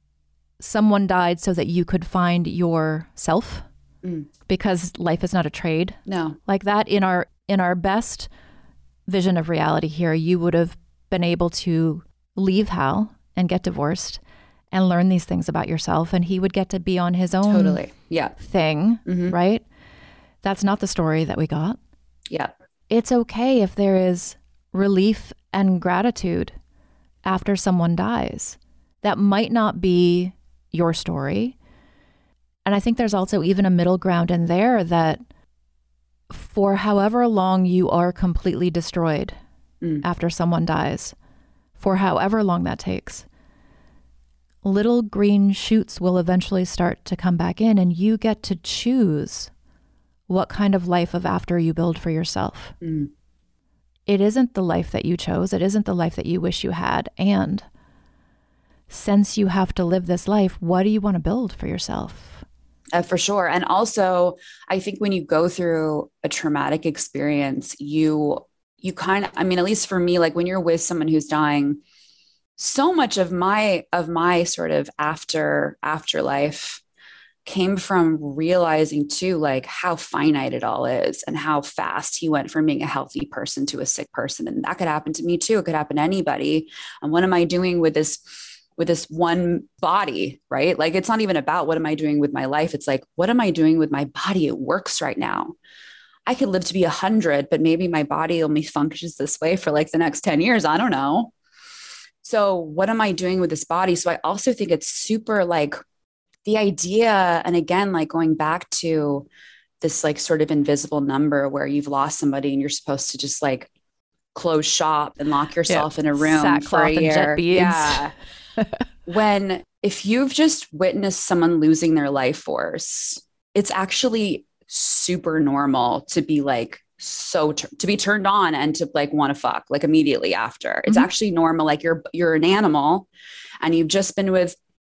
someone died so that you could find yourself mm. because life is not a trade. No. Like that in our in our best vision of reality here, you would have been able to leave Hal and get divorced and learn these things about yourself and he would get to be on his own totally. Yeah. thing mm-hmm. right? That's not the story that we got. Yeah. It's okay if there is relief and gratitude after someone dies. That might not be your story. And i think there's also even a middle ground in there that for however long you are completely destroyed mm. after someone dies for however long that takes little green shoots will eventually start to come back in, and you get to choose what kind of life of after you build for yourself. Mm. It isn't the life that you chose, it isn't the life that you wish you had. And since you have to live this life, what do you want to build for yourself? Uh, for sure. And also, I think when you go through a traumatic experience, you you kind of i mean at least for me like when you're with someone who's dying so much of my of my sort of after afterlife came from realizing too like how finite it all is and how fast he went from being a healthy person to a sick person. And that could happen to me too. It could happen to anybody. And what am i doing with this with this one body right? Like it's not even about what am i doing with my life. It's like what am i doing with my body? It works right now. I could live to be 100 but maybe my body only functions this way for like the next 10 years. I don't know so, what am I doing with this body? So, I also think it's super like the idea, and again, like going back to this like sort of invisible number where you've lost somebody and you're supposed to just like close shop and lock yourself yeah. in a room Sackcloth for a year. Yeah. when if you've just witnessed someone losing their life force, it's actually super normal to be like so t- to be turned on and to like want to fuck like immediately after. It's mm-hmm. actually normal. Like you're you're an animal, and you've just been with